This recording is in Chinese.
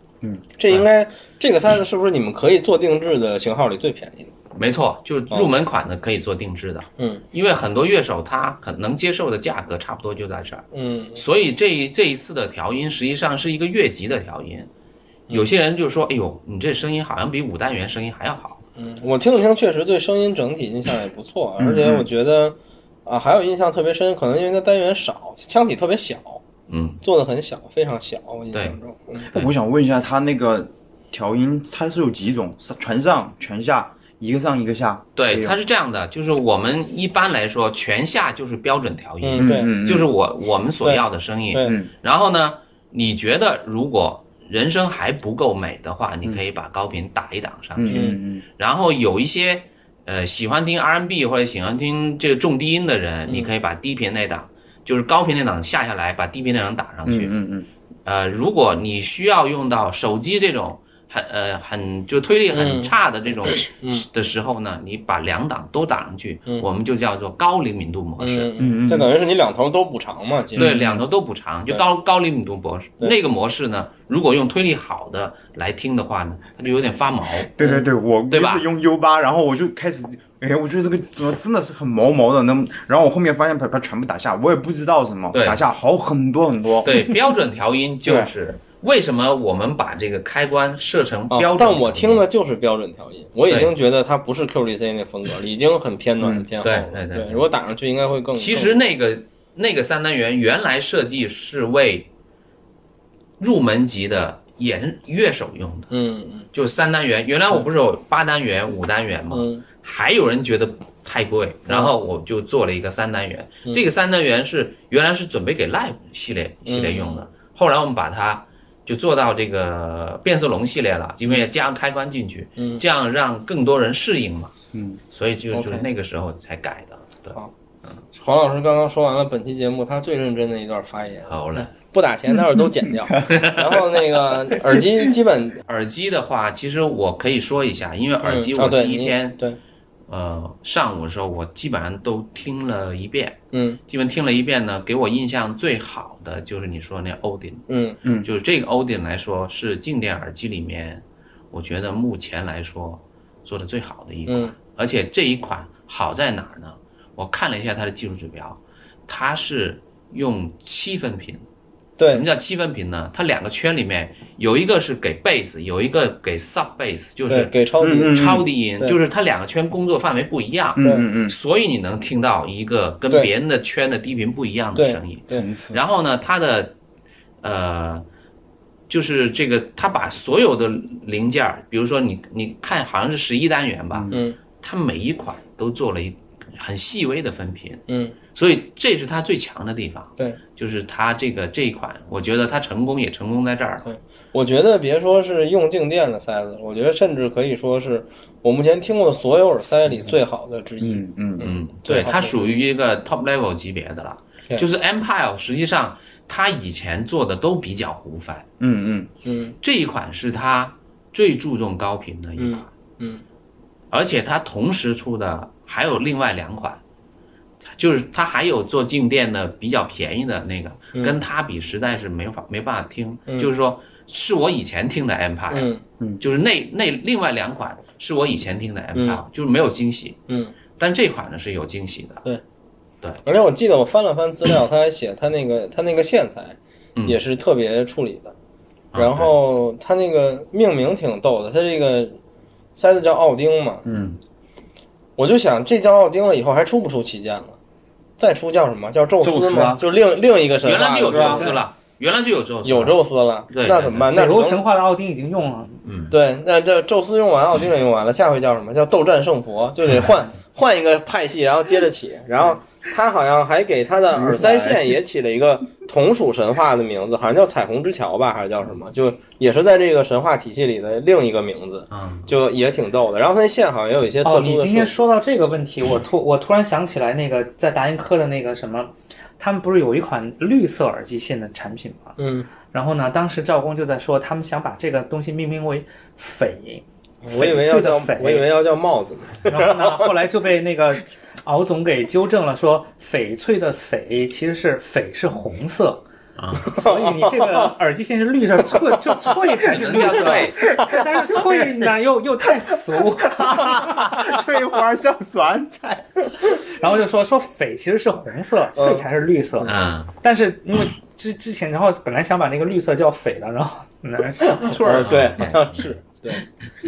这应该这个塞子是不是你们可以做定制的型号里最便宜的？没错，就是入门款的可以做定制的，嗯因为很多乐手他可能接受的价格差不多就在这儿，嗯所以这一这一次的调音实际上是一个乐级的调嗯音。有些人就说：“哎呦，你这声音好像比五单元声音还要好。嗯，我听了听，确实对声音整体印象也不错，而且我觉得啊，还有印象特别深，可能因为它单元少，腔体特别小，”嗯，做的很小，非常小，我印象中。嗯我想问一下，它那个调音它是有几种？是全上、全下，一个上一个下。哎对，有它是这样的，就是我们一般来说全下就是标准调音，嗯，对嗯就是我我们所要的声音。对，然后呢，你觉得如果人声还不够美的话，你可以把高频打一档上去。嗯嗯嗯然后有一些呃，喜欢听 R&B 或者喜欢听这个重低音的人，你可以把低频那档，就是高频那档下下来，把低频那档打上去。嗯嗯呃，如果你需要用到手机这种很呃很就推力很差的这种 的时候呢，你把两档都打上去，我们就叫做高灵敏度模式。嗯，这等于是你两头都补偿嘛？其实对，两头都补偿，就高高灵敏度模式那个模式呢，如果用推力好的来听的话呢，它就有点发毛。嗯，对对对，我对吧就是用 U 八，然后我就开始，哎，我觉得这个怎么真的是很毛毛的，那么然后我后面发现把它全部打下，我也不知道什么，对打下好很多很多，对，标准调音就是为什么我们把这个开关设成啊标准调音、但我听的就是标准调音，我已经觉得它不是 QDC 那风格了，已经很偏暖、很偏厚了。嗯对对对对如果打上去应该会更。其实那个那个三单元原来设计是为入门级的演乐手用的，更，嗯就三单元。原来我不是有八单元、五单元吗？嗯还有人觉得太贵，然后我就做了一个三单元。嗯这个三单元是原来是准备给 Live 系列系列用的，嗯后来我们把它就做到这个变色龙系列了，因为加上开关进去，这样让更多人适应嘛。嗯，所以就嗯 OK 就是那个时候才改的。对，黄老师刚刚说完了本期节目他最认真的一段发言，好了。不打钱待会儿都剪 掉。然后那个耳机基本，耳机的话，其实我可以说一下，因为 耳机嗯我啊对第一你天、对，呃上午的时候，我基本上都听了一遍，嗯基本听了一遍呢，给我印象最好的就是你说那 Odin，嗯就是这个 Odin 来说是静电耳机里面，我觉得目前来说做的最好的一款，嗯而且这一款好在哪儿呢？我看了一下它的技术指标，它是用七分频，什对么，叫七分频呢？它两个圈里面有一个是给 bass，有一个给 sub bass，就对，是给超级，嗯嗯超低音，对就是它两个圈工作范围不一样，嗯嗯嗯，所以你能听到一个跟对别人的圈的低频不一样的对声音。对，层次，然后呢，它的呃，就是这个，它把所有的零件儿，比如说你你看好像是十一单元吧，嗯它每一款都做了一很细微的分频，嗯所以这是它最强的地方。对。就是它这个这一款，我觉得它成功也成功在这儿了。我觉得别说是用静电的塞子，我觉得甚至可以说是我目前听过的所有耳塞里最好的之一。嗯嗯嗯嗯，对对，它好属于一个 top level 级别的了。对就是 Empire，实际上它以前做的都比较胡翻， 嗯嗯这一款是它最注重高频的一款，嗯而且它同时出的还有另外两款，就是它还有做静电的比较便宜的那个，嗯跟它比实在是没法没办法听。就是说，是我以前听的 Empire，、嗯就是那那另外两款是我以前听的 M 八、就是没有惊喜，嗯，但这款呢是有惊喜的。而且我记得我翻了翻资料，他还写他那个他那个线材也是特别处理的，嗯啊然后他那个命名挺逗的，他这个塞子叫奥丁嘛，嗯我就想这叫奥丁了以后还出不出旗舰了？再出叫什么叫宙宙斯斯吗？啊就另另一个神原来话就有是吧宙斯了，原来就有宙斯了，有宙斯了，对那怎么办？那美只国能神话的奥丁已经用了，对，那这宙斯用完，奥丁也用完了，下回叫什么？叫斗战胜佛，就得 换换一个派系，然后接着起。然后他好像还给他的耳塞线也起了一个同属神话的名字，好像叫彩虹之桥吧，还是叫什么？就也是在这个神话体系里的另一个名字，嗯，就也挺逗的。然后他那线好像也有一些哦，特你殊的今天设计，说到这个问题，我突我突然想起来，那个在达音科的那个什么，他们不是有一款绿色耳机线的产品吗？嗯，然后呢，当时赵工就在说，他们想把这个东西命名为“匪我以为要叫翡翠的翡我以为要叫帽 子呢，”，然后呢，后来就被那个敖总给纠正了，说“翡翠”的“翡”其实是“翡”是红色。啊，所以你这个耳机线是绿色，翠就翠才只是能绿叫色，对，但是翠呢又又太俗，嗯，翠花像酸 菜，然后就说说翡其实是红色，翠才是绿色。嗯，但是因为之之前，然后本来想把那个绿色叫翡的，然后那错儿对，好像是 对。